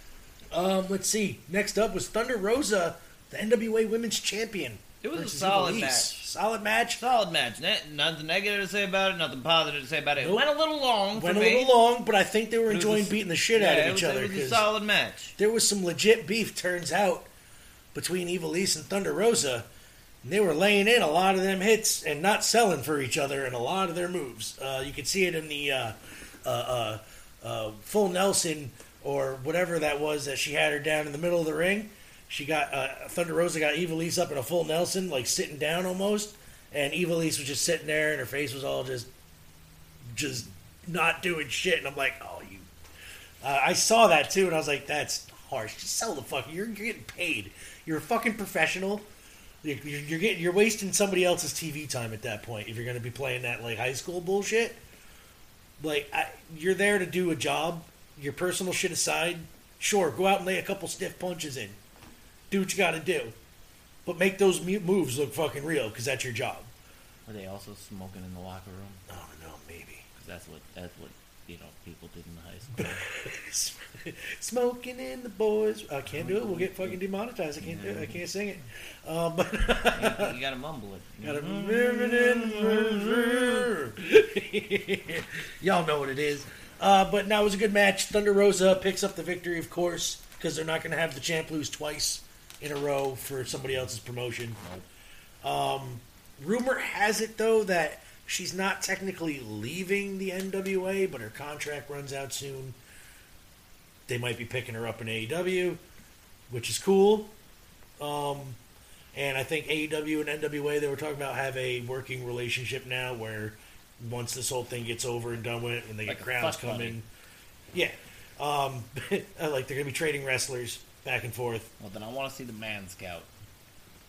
Um, let's see. Next up was Thunder Rosa, the NWA Women's Champion. It was a versus solid Ivalice. match. Solid match. solid match. Ne- nothing negative to say about it. Nothing positive to say about it. It Nope. went a little long. Went a for me. little long, but I think they were It was enjoying a- beating the shit yeah, out of it each was, other It was a 'cause solid match. there was some legit beef. Turns out between Evil East and Thunder Rosa, and they were laying in a lot of them hits and not selling for each other and a lot of their moves. Uh, you could see it in the uh, uh, uh, uh, full Nelson or whatever that was that she had her down in the middle of the ring. She got uh, Thunder Rosa got Evil East up in a full Nelson, like sitting down almost, and Evil East was just sitting there and her face was all just just not doing shit. And I'm like, oh, you. Uh, I saw that too, and I was like, that's harsh. Just sell the fuck. You're, you're getting paid. You're a fucking professional. You're, you're, you're getting you're wasting somebody else's TV time at that point if you're going to be playing that like high school bullshit. Like I, you're there to do a job. Your personal shit aside, sure, go out and lay a couple stiff punches in. Do what you got to do, but make those mu- moves look fucking real because that's your job. Were they also smoking in the locker room? Oh no, maybe. Because that's what that's what you know people did in high school. Smoking in the boys. I can't do it. We'll get fucking demonetized. I can't do it. I can't sing it. Um, but you gotta mumble it. gotta remember it in the river. Y'all know what it is. Uh, but now it was a good match. Thunder Rosa picks up the victory, of course, because they're not going to have the champ lose twice in a row for somebody else's promotion. Um, rumor has it though that she's not technically leaving the NWA, but her contract runs out soon. They might be picking her up in AEW, which is cool. Um, And I think AEW and NWA they were talking about have a working relationship now where once this whole thing gets over and done with and they Like get a crowds fuck buddy. coming. Yeah. Um like they're gonna be trading wrestlers back and forth. Well, then I want to see the man scout.